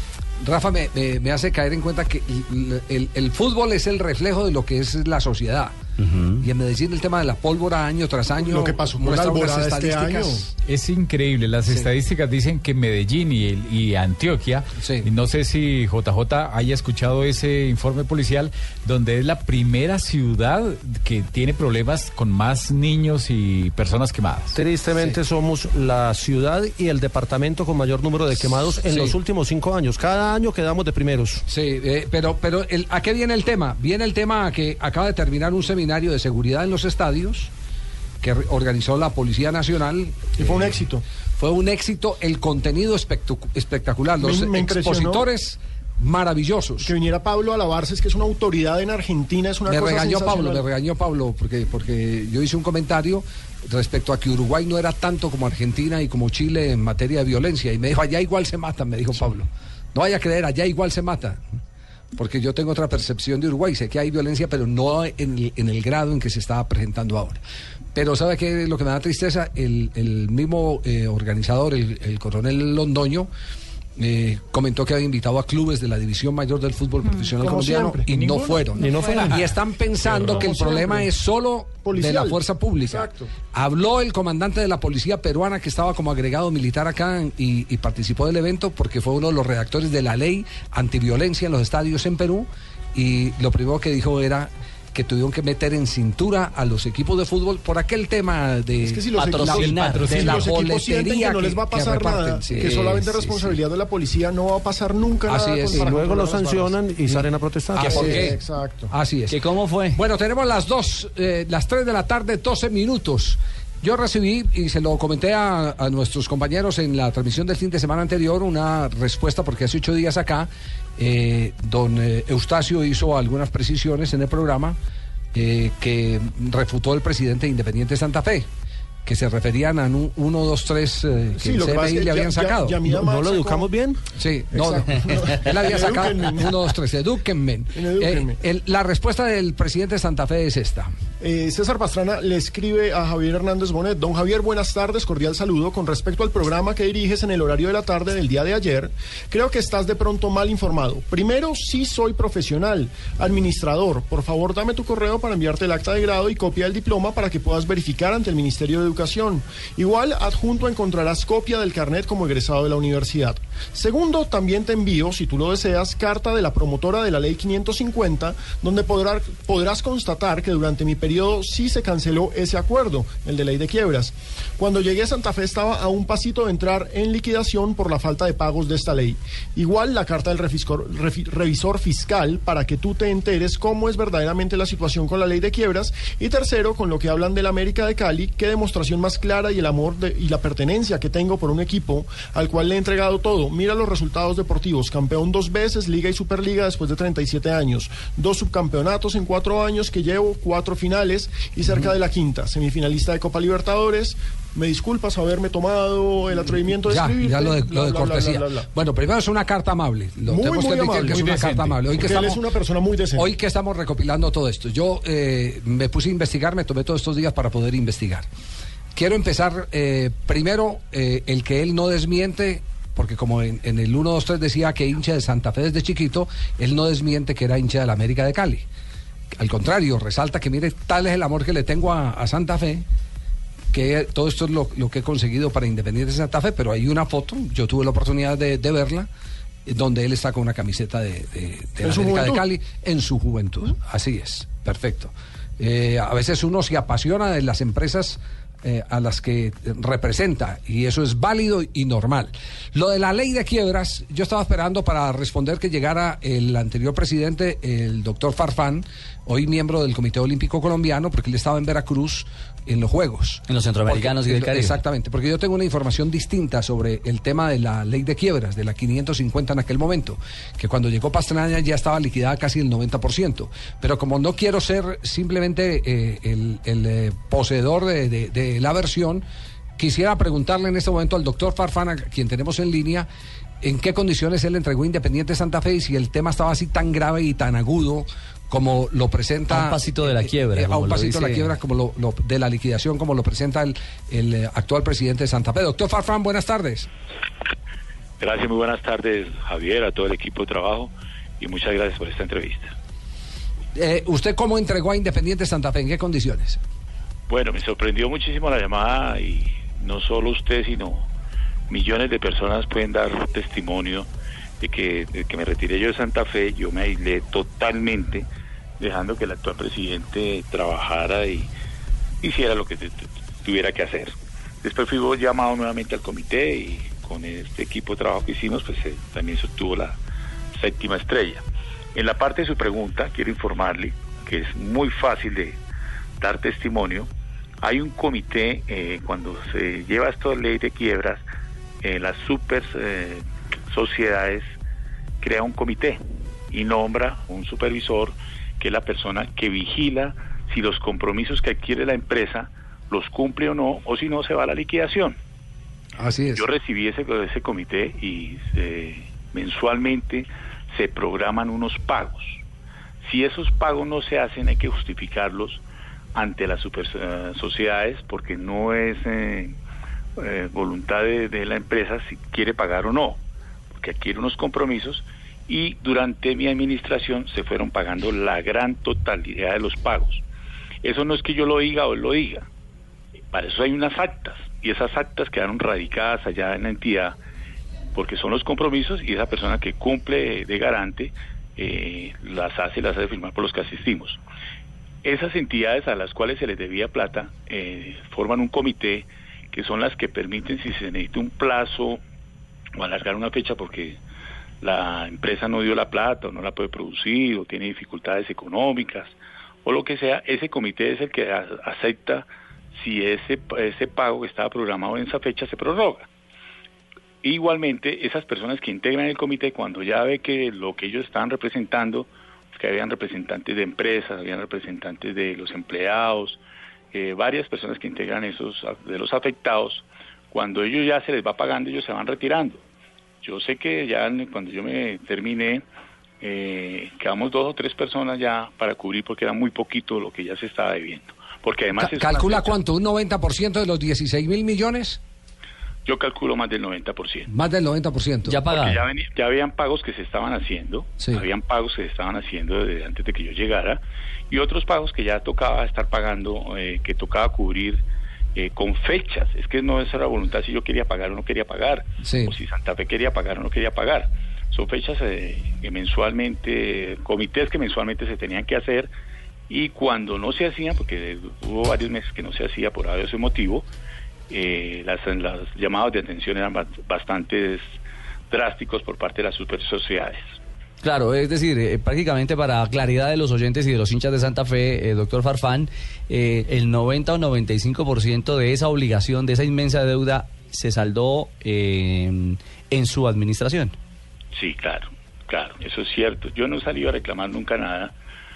Rafa me, me- me hace caer en cuenta que el, el- el fútbol es el reflejo de lo que es la sociedad. Y en Medellín el tema de la pólvora año tras año. Lo que pasó con la alborada este estadísticas. Es increíble, las estadísticas dicen que Medellín y, Antioquia, y no sé si JJ haya escuchado ese informe policial, donde es la primera ciudad que tiene problemas con más niños y personas quemadas. Tristemente somos la ciudad y el departamento con mayor número de quemados en Sí. los últimos cinco años. Cada año quedamos de primeros. Sí, eh, pero, pero el, ¿a qué viene el tema? Viene el tema que acaba de terminar un seminario de seguridad en los estadios que organizó la Policía Nacional. Y fue un Eh, éxito. Fue un éxito, el contenido espectacular, los Me- expositores maravillosos. Que viniera Pablo a lavarse, es que es una autoridad en Argentina, es una me cosa regañó Pablo, me regañó Pablo, porque, porque yo hice un comentario respecto a que Uruguay no era tanto como Argentina y como Chile en materia de violencia. Y me dijo, allá igual se matan, me dijo Pablo. No vaya a creer, allá igual se mata. Porque yo tengo otra percepción de Uruguay, sé que hay violencia, pero no en el, en el grado en que se está presentando ahora. Pero ¿sabe qué es lo que me da tristeza? El, el mismo eh, organizador, el, el coronel Londoño, eh, comentó que había invitado a clubes de la división mayor del fútbol profesional Como colombiano siempre. y no fueron. Y no fueron. Y están pensando que el problema siempre. es solo de la fuerza pública. Exacto. Habló el comandante de la policía peruana que estaba como agregado militar acá y, y participó del evento porque fue uno de los redactores de la ley antiviolencia en los estadios en Perú y lo primero que dijo era que tuvieron que meter en cintura a los equipos de fútbol por aquel tema de Es que si los si de la los boletería que no les va a pasar nada, Sí, que solamente sí, responsabilidad de la policía, no va a pasar nunca Así nada. es. con- Y Luego lo sancionan y salen a protestar. ¿Que por qué? Exacto. Así es. ¿Que cómo fue? Bueno, tenemos las dos, eh, las tres de la tarde, 12 minutos. Yo recibí, y se lo comenté a, a nuestros compañeros en la transmisión del fin de semana anterior, una respuesta, porque hace ocho días acá, eh, don eh, Eustacio hizo algunas precisiones en el programa eh, que refutó el presidente de Independiente Santa Fe, que se referían a un 1, 2, 3 eh, que Sí, el lo que CMI le habían ya- sacado. ya ¿No- lo sacó- educamos bien? Sí, no. Él había sacado Edúquenme. 1, 2, 3, edúquenme. Edúquenme. Eh, el- la respuesta del presidente de Santa Fe es esta. Eh, César Pastrana le escribe a Javier Hernández Bonet. Don Javier, buenas tardes, cordial saludo. Con respecto al programa que diriges en el horario de la tarde del día de ayer, creo que estás de pronto mal informado. Primero, sí soy profesional, administrador. Por favor, dame tu correo para enviarte el acta de grado y copia del diploma para que puedas verificar ante el Ministerio de Educación. Igual, adjunto encontrarás copia del carnet como egresado de la universidad. Segundo, también te envío, si tú lo deseas, carta de la promotora de la ley 550, donde podrá- podrás constatar que durante mi periodo sí se canceló ese acuerdo, el de ley de quiebras. Cuando llegué a Santa Fe estaba a un pasito de entrar en liquidación por la falta de pagos de esta ley. Igual la carta del revisor fiscal para que tú te enteres cómo es verdaderamente la situación con la ley de quiebras. Y tercero, con lo que hablan de la América de Cali, qué demostración más clara y el amor y la pertenencia que tengo por un equipo al cual le he entregado todo. Mira los resultados deportivos. Campeón dos veces, Liga y Superliga después de 37 años. Dos subcampeonatos en cuatro años que llevo, cuatro finales y cerca de la quinta. Semifinalista de Copa Libertadores. Me disculpas haberme tomado el atrevimiento de Ya, escribirte. ya lo de, Bla, lo de bla, bla, cortesía. bla. Bueno, primero es una carta amable. Lo Muy, tenemos muy que admitir amable, que es muy una decente. carta amable. Hoy que Porque él estamos, es una persona muy decente. Hoy que estamos recopilando todo esto. Yo eh, me puse a investigar, me tomé todos estos días para poder investigar. Quiero empezar eh, primero eh, el que él no desmiente, porque como en, en el 1, 2, 3 decía que hincha de Santa Fe desde chiquito, él no desmiente que era hincha de la América de Cali. Al contrario, resalta que mire, tal es el amor que le tengo a, a Santa Fe, que todo esto es lo, lo que he conseguido para Independiente de Santa Fe, pero hay una foto, yo tuve la oportunidad de, de verla, donde él está con una camiseta de, de- de ¿En la América de? Cali en su juventud. Así es, perfecto. Eh, a veces uno se apasiona de las empresas eh, a las que representa y eso es válido y normal. Lo de la ley de quiebras, yo estaba esperando para responder que llegara el anterior presidente, el doctor Farfán, hoy miembro del Comité Olímpico Colombiano, porque él estaba en Veracruz en los Juegos. En los centroamericanos Porque- y del Caribe. Exactamente, porque yo tengo una información distinta sobre el tema de la ley de quiebras, de la 550 en aquel momento, que cuando llegó Pastrana ya estaba liquidada casi el 90%. Pero como no quiero ser simplemente eh, el, el, eh, poseedor de, de- de la versión, quisiera preguntarle en este momento al doctor Farfana, quien tenemos en línea, en qué condiciones él entregó Independiente Santa Fe y si el tema estaba así tan grave y tan agudo como lo presenta A un pasito de la eh, quiebra, eh, a como un lo pasito de la quiebra como lo, lo- de la liquidación como lo presenta el, el, eh, actual presidente de Santa Fe. Doctor Farfán, buenas tardes. Gracias, muy buenas tardes, Javier, a todo el equipo de trabajo y muchas gracias por esta entrevista. Eh, ¿Usted cómo entregó a Independiente Santa Fe? ¿En qué condiciones? Bueno, me sorprendió muchísimo la llamada y no solo usted, sino millones de personas pueden dar testimonio de que, de que me retiré yo de Santa Fe, yo me aislé totalmente, dejando que el actual presidente trabajara y hiciera lo que tuviera que hacer. Después fui llamado nuevamente al comité y con este equipo de trabajo que hicimos, pues eh, también se obtuvo la séptima estrella. En la parte de su pregunta, quiero informarle que es muy fácil de dar testimonio. Hay un comité, eh, cuando se lleva esta ley de quiebras, eh, las super eh, sociedades crea un comité y nombra un supervisor que es la persona que vigila si los compromisos que adquiere la empresa los cumple o no, o si no se va a la liquidación. Así es. Yo recibí ese, ese comité y eh, mensualmente se programan unos pagos. Si esos pagos no se hacen, hay que justificarlos ante las super eh, sociedades porque no es eh, eh, voluntad de, de la empresa si quiere pagar o no, porque adquiere unos compromisos y durante mi administración se fueron pagando la gran totalidad de los pagos. Eso no es que yo lo diga o lo diga, para eso hay unas actas y esas actas quedaron radicadas allá en la entidad porque son los compromisos y esa persona que cumple de garante eh, las hace, las hace firmar por los que asistimos. Esas entidades a las cuales se les debía plata eh, forman un comité que son las que permiten si se necesita un plazo o alargar una fecha porque la empresa no dio la plata o no la puede producir o tiene dificultades económicas o lo que sea, ese comité es el que acepta si ese, ese pago que estaba programado en esa fecha se prorroga. Igualmente, esas personas que integran el comité, cuando ya ve que lo que ellos estaban representando, que habían representantes de empresas, habían representantes de los empleados, eh, varias personas que integran esos de los afectados, cuando ellos ya se les va pagando, ellos se van retirando. Yo sé que ya cuando yo me terminé, eh, quedamos dos o tres personas ya para cubrir porque era muy poquito lo que ya se estaba debiendo. Porque además Ca- ¿Calcula cuánto? ¿Un 90% de los 16 mil millones? yo calculo más del 90%. Más del 90%. Porque ya, veni- ya habían pagos que se estaban haciendo, Sí. habían pagos que se estaban haciendo desde antes de que yo llegara y otros pagos que ya tocaba estar pagando, eh, que tocaba cubrir eh, con fechas. Es que no es la voluntad si yo quería pagar o no quería pagar, Sí. o si Santa Fe quería pagar o no quería pagar. Son fechas eh, que mensualmente, comités que mensualmente se tenían que hacer y cuando no se hacían, porque hubo varios meses que no se hacía por ese motivo, eh, las, las llamados de atención eran ba- bastante drásticos por parte de las super sociedades. Claro, es decir, eh, prácticamente para claridad de los oyentes y de los hinchas de Santa Fe, eh, doctor Farfán, eh, el 90 o 95% de esa obligación, de esa inmensa deuda, se saldó eh, en su administración. Sí, claro, claro, eso es cierto. Yo no he salido a reclamar nunca nada